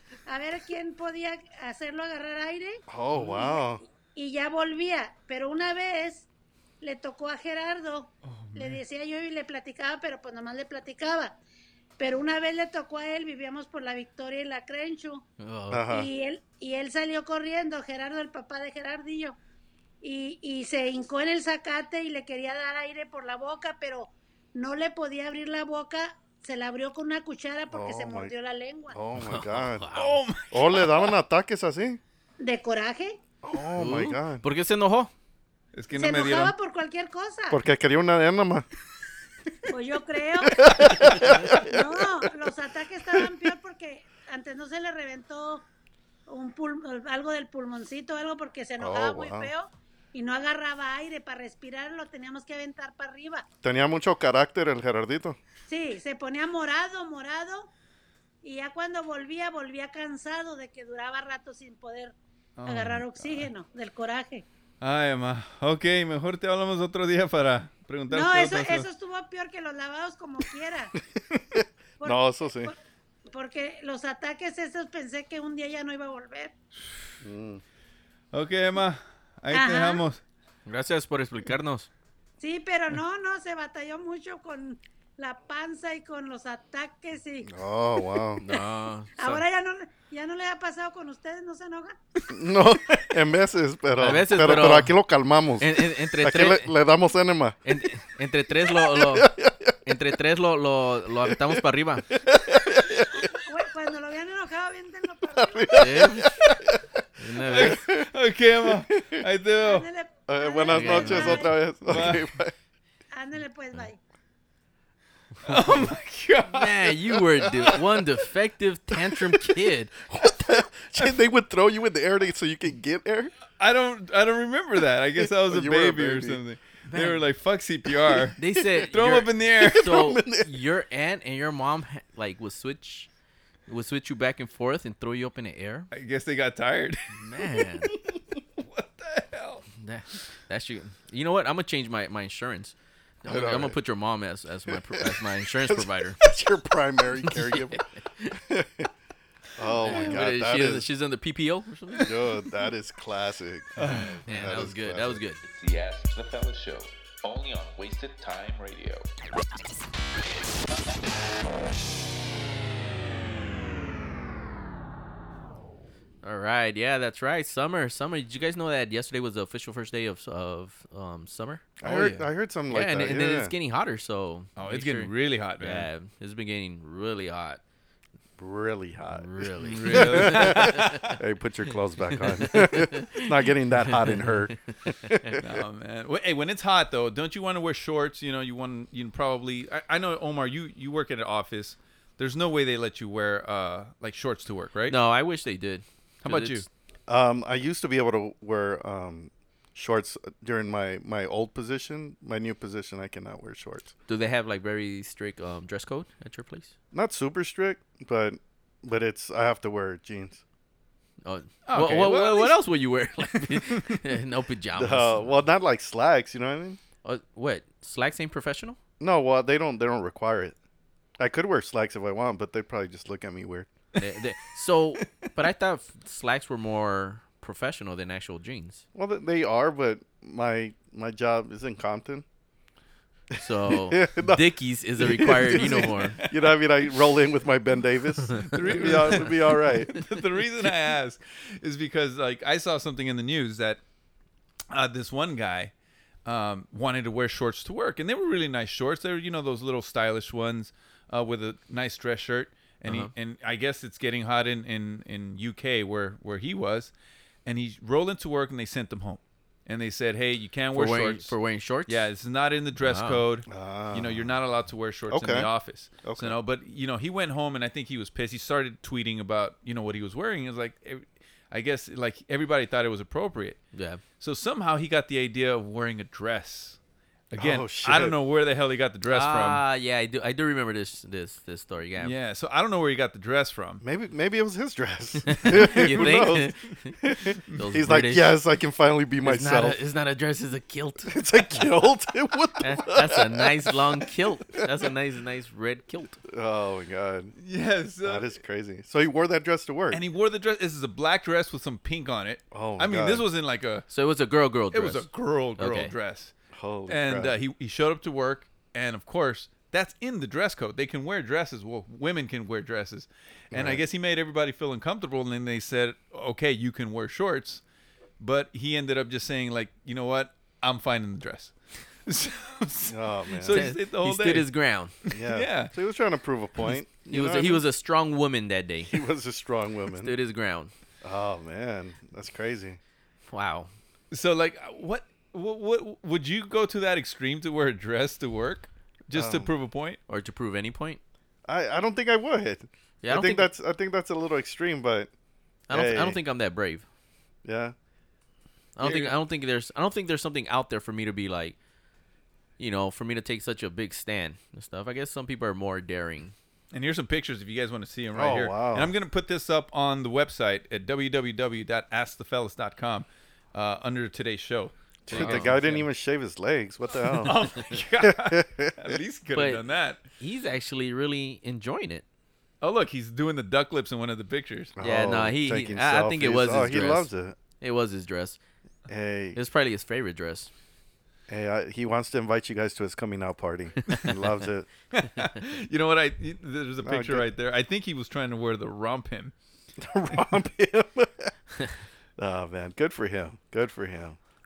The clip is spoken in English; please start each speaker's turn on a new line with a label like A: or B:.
A: a ver quién podía hacerlo agarrar aire
B: Oh, wow.
A: y ya volvía. Pero una vez le tocó a Gerardo,
C: Oh,
A: le decía yo y le platicaba, pero pues nomás le platicaba. Pero una vez le tocó a él, vivíamos por la Victoria y la Crenchu.
C: Oh,
B: Ajá.
A: Y él, y él salió corriendo, Gerardo, el papá de Gerardillo. Y, y se hincó en el zacate y le quería dar aire por la boca, pero no le podía abrir la boca. Se la abrió con una cuchara porque
B: Oh,
A: se
B: my-
A: mordió la lengua.
B: Oh my god. Oh, le daban ataques así.
A: ¿De coraje?
B: Oh my god.
C: ¿Por qué se enojó?
D: Es que
A: se enojaba por cualquier cosa.
B: Porque quería una enema.
A: Pues yo creo. No, los ataques estaban peor porque antes no se le reventó un pul- algo del pulmoncito, algo porque se enojaba
B: Oh, wow.
A: muy feo y no agarraba aire para respirar, lo teníamos que aventar para arriba.
B: Tenía mucho carácter el Gerardito.
A: Sí, se ponía morado, morado y ya cuando volvía, volvía cansado de que duraba rato sin poder
D: Oh,
A: agarrar oxígeno del coraje.
D: Ay, ma. Ok, mejor te hablamos otro día para preguntarte
A: No, eso,
D: otras cosas.
A: eso estuvo peor que los lavados como quiera. Por-
B: No, eso sí.
A: por- porque los ataques esos pensé que un día ya no iba a volver.
D: Ok, Emma. Ahí
A: Ajá.
D: te dejamos.
C: Gracias por explicarnos.
A: Sí, pero no, no, se batalló mucho con la panza y con los ataques y
B: Oh, wow.
C: No.
A: ahora ya no, ya no le ha pasado con ustedes, ¿no se enoja?
B: No, en veces, pero,
C: A veces,
B: pero,
C: pero-
B: pero aquí lo calmamos.
C: En- en- entre
B: aquí
C: tres-
B: le, le damos enema.
C: En- entre tres lo, lo- entre tres lo, lo, lo aventamos para arriba.
A: Cu- Cuando lo habían enojado, bien
C: De una vez.
D: Ok, Emma. Ahí te veo.
A: Ándale,
B: Eh, buenas
C: Ándale,
B: noches
C: bye.
B: otra vez.
D: Bye.
B: Ok, bye.
A: ándale pues, bye.
D: Oh my god.
C: Man, you were the one defective tantrum kid.
B: Shit, they would throw you in the air so you could get air.
D: I don't I don't remember that. I guess I was
B: Oh,
D: a
B: you were a
D: baby, or
B: baby.
D: something. They
C: Man.
D: were like, fuck CPR.
C: They said
D: throw him
C: your-
D: up in the air.
C: So your aunt and your mom ha- like would switch would switch you back and forth and throw you up in the air.
D: I guess they got tired.
C: Man. That, that's you. You know what? I'm gonna change my, my insurance. I'm,
B: All
C: gonna- I'm gonna
B: right.
C: put your mom as as my pro- as my insurance provider.
B: That's your primary caregiver. oh my
C: What
B: god,
C: is-
B: that
C: she is-
B: is,
C: she's in the PPO or something.
B: yo, that is classic. Man,
C: Man, that, was
B: is
C: good.
B: classic.
C: That was good.
E: The Ask the Fellas Show, only on Wasted Time Radio.
C: All right. Yeah, that's right. Summer. Summer. Did you guys know that yesterday was the official first day of of um, summer?
B: I heard, I heard something
C: yeah,
B: like
C: and,
B: that.
C: and
B: yeah.
C: then it's getting hotter. So
D: Oh,
C: make
D: it's getting really hot, man.
C: Yeah, it's been getting really hot.
B: really hot.
C: Really.
B: hey, put your clothes back on. It's Not getting that hot in her.
D: Oh man. Wh- Hey, when it's hot though, don't you want to wear shorts? You know, you want you probably. I, I know Omar. You you work at an office. There's no way they let you wear uh like shorts to work, right?
C: No, I wish they did.
D: How
C: 'Cause
D: about you?
C: it's-
B: Um, I used to be able to wear um, shorts during my, my old position. My new position, I cannot wear shorts.
C: Do they have like very strict um, dress code at your place?
B: Not super strict, but but it's I have to wear jeans.
C: Oh,
D: Oh, okay.
C: what,
D: Well, at
C: what
D: least-
C: else would you wear? Like, no pajamas.
B: Uh, well, not like slacks. You know what I mean?
C: Uh, what? Slacks ain't professional?
B: No, well they don't they don't require it. I could wear slacks if I want, but they'd probably just look at me weird.
C: They- they- so, but I thought slacks were more professional than actual jeans.
B: Well, th- they are, but my my job is in Compton.
C: So, Dickies is a required uniform.
B: You know, what I mean, I roll in with my Ben Davis. It'd be all, it'd be all right.
D: the reason I ask is because like I saw something in the news that uh, this one guy um, wanted to wear shorts to work, and they were really nice shorts. They were you know those little stylish ones uh, with a nice dress shirt. And
C: Uh-huh.
D: he, and I guess it's getting hot in, in in UK where where he was, and he rolled into work and they sent him home, and they said, hey, you can't
C: For
D: wear
C: wearing-
D: shorts
C: for wearing shorts?
D: Yeah, it's not in the dress
C: Ah.
D: code. You know, you're not allowed to wear shorts in
C: Okay.
D: the office.
C: Okay.
D: So, you know, but you know, he went home and I think he was pissed. He started tweeting about you know what he was wearing. It was like, ev- I guess like everybody thought it was appropriate.
C: Yeah.
D: So somehow he got the idea of wearing a dress. Again,
C: Oh,
D: I
C: shit.
D: don't know where the hell he got the dress
C: Ah, yeah, I do. I do remember this this this story. Yeah.
D: from. Yeah. So I don't know where he got the dress from.
B: Maybe maybe it was his dress.
C: You
B: Who
C: think?
B: knows?
C: Those
B: He's like,
C: British-
B: yes, I can finally be
C: It's not
B: myself.
C: a- it's not a dress. It's a kilt.
B: it's a kilt. What the
C: That-
B: fuck?
C: That's a nice long kilt. That's a nice nice red kilt.
B: Oh my god.
D: Yes, uh,
B: that is crazy. So he wore that dress to work.
D: And he wore the dress. This is a black dress with some pink on it.
B: Oh,
D: I mean,
B: God.
D: this wasn't like a.
C: So it was a girl girl
D: It was
C: dress.
D: a girl girl
C: Okay.
D: dress.
B: Holy
D: and
B: crap.
D: uh, he he showed up to work, and of course that's in the dress code. They can wear dresses. Well, women can wear dresses, and I
B: Right.
D: guess he made everybody feel uncomfortable. And then they said, "Okay, you can wear shorts," but he ended up just saying, "Like, you know what? I'm fine in the dress." so,
B: oh man.
D: So he stayed the whole
C: he
D: day.
C: stood his ground.
B: Yeah.
D: yeah.
B: So he was trying to prove a point.
C: He
B: You
C: was
B: know
C: a,
B: what
C: he
B: I
C: was a strong woman that day.
B: mean? he was a strong woman.
C: Stood his ground.
B: Oh man, that's crazy.
C: Wow.
D: So like, what, what what would you go to that extreme to wear a dress to work just to
B: Um,
D: prove a point?
C: Or to prove any point?
B: I, I don't think I would.
C: Yeah, I
B: I, think,
C: don't think-
B: that's I think that's a little extreme, but
C: I don't. I
B: hey,
C: don't think I'm that brave.
B: Yeah.
C: I don't think.
B: Here-
C: I don't think there's. I don't think there's something out there for me to be like, you know, for me to take such a big stand and stuff. I guess some people are more daring.
D: And here's some pictures if you guys want to see them right
C: Oh,
D: here.
C: wow.
D: And I'm going to put this up on the website at www.askthefellas.com uh, under today's show.
B: Dude, the guy didn't even shave his legs. What the hell?
D: Oh my god! At least could
C: But
D: have done that.
C: He's actually really enjoying it.
D: Oh look, he's doing the duck lips in one of the pictures.
C: Yeah, no, he. he- I, I think it was.
B: Oh,
C: his
B: he
C: dress.
B: loves it.
C: It was his dress.
B: Hey.
C: It was probably his favorite dress.
B: Hey, I, he wants to invite you guys to his coming out party. He loves it.
D: You know what? I there's a
B: No,
D: picture
B: good.
D: right there. I think he was trying to wear the romp him.
B: Romp him. oh man, good for him. Good for him.